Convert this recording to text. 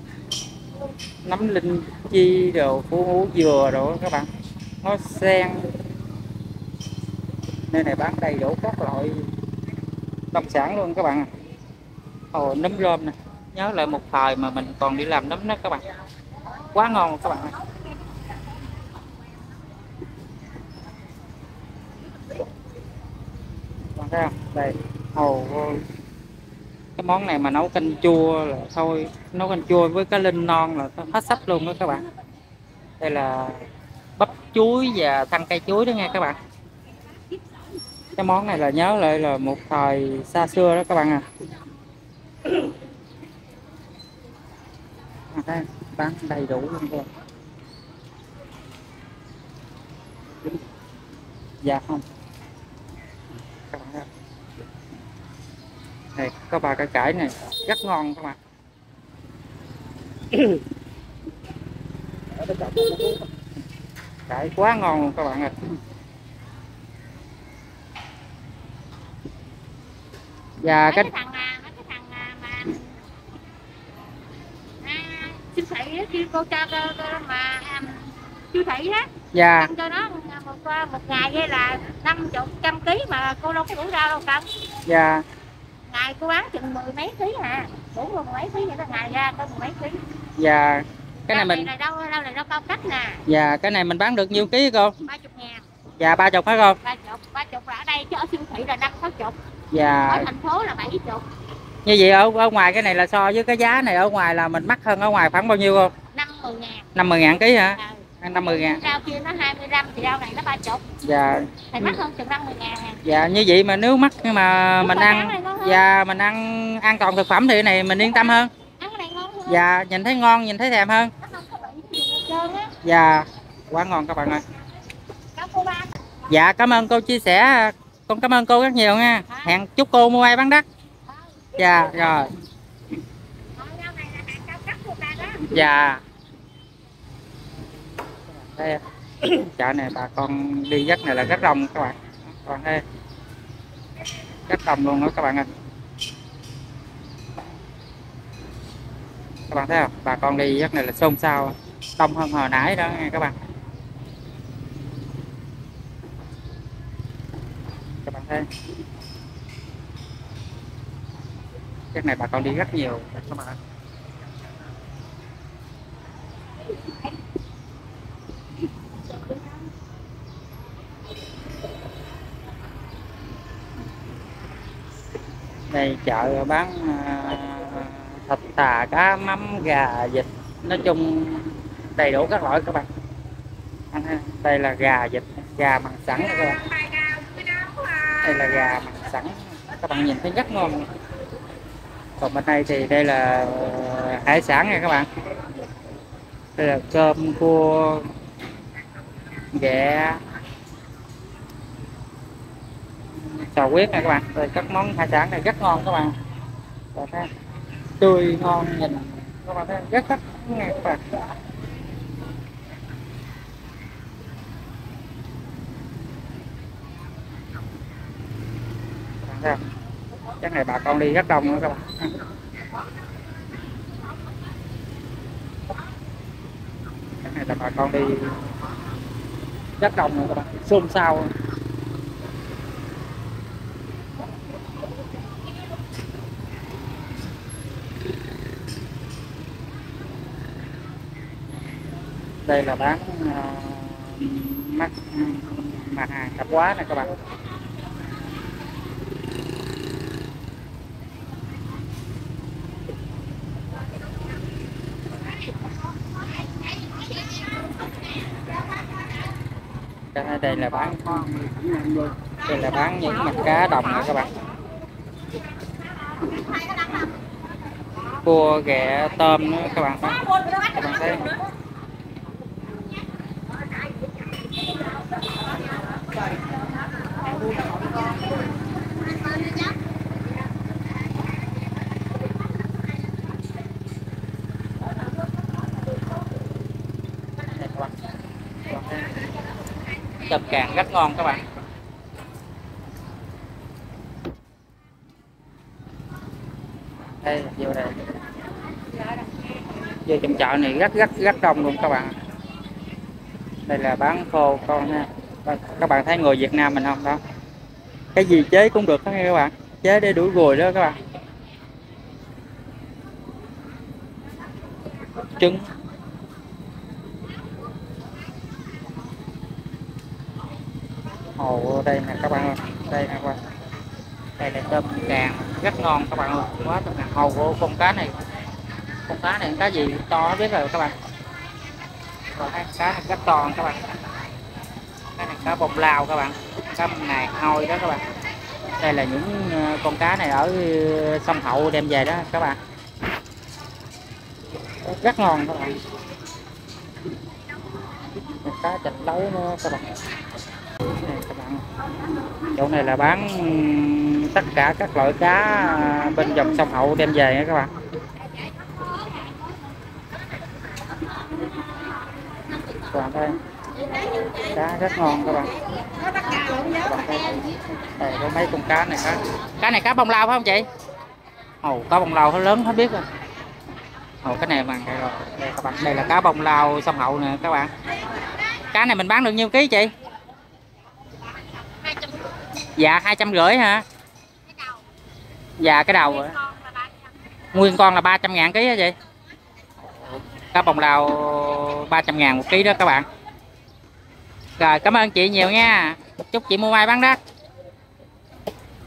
nấm linh chi đồ, phú hú dừa đồ các bạn. Nó sen. Nơi này bán đầy đủ các loại nông sản luôn các bạn hồ nấm rơm nè. Nhớ lại một thời mà mình còn đi làm nấm đó các bạn. Quá ngon các bạn. Bạn thấy không? Đây. Hồ cái món này mà nấu canh chua là thôi nấu canh chua với cá linh non là hết sách luôn đó các bạn. Đây là bắp chuối và thân cây chuối đó nha các bạn. Cái món này là nhớ lại là một thời xa xưa đó các bạn à. À, đây, bán đầy đủ luôn rồi dạ không các bạn thấy không? Này có bà cải cải này rất ngon các bạn cải quá ngon luôn các bạn ơi. Và cái cái thằng à, cái à, à, siêu thị á, kêu cô cho cô, cô mà à, siêu thị á. Và ăn cho nó một một ngày vậy là năm chục trăm ký mà cô đâu có đủ rau đâu cân và ngày cô bán chừng mười mấy ký hả, bốn mươi mấy ký vậy là ngày ra có mười mấy ký. Dạ cái này, này mình này đâu đâu này đâu cao cấp nè. Dạ cái này mình bán được nhiêu ký cô? Ba chục ngàn. Dạ ba chục phải không ba chục ba chục là ở đây chứ ở siêu thị là năm sáu chục. Dạ. Ở thành phố là bảy chục. Như vậy ở ở ngoài cái này là so với cái giá này ở ngoài là mình mắc hơn ở ngoài khoảng bao nhiêu cô? năm mươi ngàn. Năm mươi ngàn ký hả? À, 50 ngàn. Rau kia nó 25 thì rau này nó 30 Dạ. Thì mắc hơn chừng 50 ngàn à. Dạ như vậy mà nếu mắc nhưng mà Lúc mình ăn Dạ mình ăn an toàn thực phẩm thì này mình yên tâm hơn. Ăn này ngon hơn. Dạ nhìn thấy ngon nhìn thấy thèm hơn. Dạ quá ngon các bạn ơi. Dạ cảm ơn cô chia sẻ. Con cảm ơn cô rất nhiều nha. Hẹn chúc cô mua ai bán đất. Dạ rồi. Dạ đây chợ này bà con đi dắt này là rất đông các bạn. Còn đây, rất đông luôn đó các bạn ơi. Các bạn thấy không? Bà con đi dắt này là xôn xao, đông hơn hồi nãy đó nghe các bạn. Các bạn thấy cái này bà con đi rất nhiều các bạn đây, chợ bán à, thịt tà, cá, mắm, gà, vịt. Nói chung đầy đủ các loại các bạn. Đây là gà, vịt, gà mặn sẵn các bạn. Đây là gà mặn sẵn. Các bạn nhìn thấy rất ngon còn bên đây thì đây là ờ, hải sản nha các bạn. Đây là cơm cua, ghẹ sò huyết này các bạn. Rồi các món hải sản này rất ngon các bạn. Rồi tươi ngon nhìn. Các bạn thấy rất thích. Nghe các bạn. Các bạn thấy không? chắc này bà con đi rất đông nữa các bạn. Chắc này là bà con đi rất đông nữa các bạn. Xôn xao. Đây là bán uh, mắt mặt hàng tạp hóa này các bạn. Đây- đây là bán đây là bán những mặt cá đồng này các bạn. Cua ghẹ tôm nữa các bạn thấy các bạn. Các bạn thấy. tôm càng rất ngon các bạn đây vô đây vô trong chợ này rất rất rất đông luôn các bạn. Đây là bán khô con ha. Các bạn thấy người Việt Nam mình không đó? Cái gì chế cũng được đó nghe các bạn. Chế để đuổi ruồi đó các bạn. Trứng. Ồ, đây nè các bạn ơi. Đây nè các bạn. Đây là tôm càng. Rất ngon các bạn ơi. Quá tôm càng hầu của con cá này con cá này cá gì to biết rồi các bạn. Còn hai cá này cá to các bạn. Cái này cá bông lao các bạn. Cá này hôi đó các bạn. Đây là những ờ, con cá này ở ờ, sông hậu đem về đó các bạn. Rất ngon các bạn. Cá chạch lấu nữa các bạn. Này các bạn. Chỗ này là bán tất cả các loại cá bên dòng sông hậu đem về nha các bạn. Các bạn đây. Cá rất ngon các bạn. Đây có mấy con cá này cá cá này cá bông lau phải không chị? Ồ cá bông lau nó lớn không biết rồi. Ồ cái này bằng đây rồi. Đây các bạn đây là cá bông lau sông hậu nè các bạn. Cá này mình bán được nhiêu ký chị? Dạ hai trăm rưỡi hả? Dạ cái đầu nguyên con là 300 ngàn ký hả chị cá bồng lau 300 ngàn một ký đó các bạn. Rồi cảm ơn chị nhiều nha. Chúc chị mua may bán đắt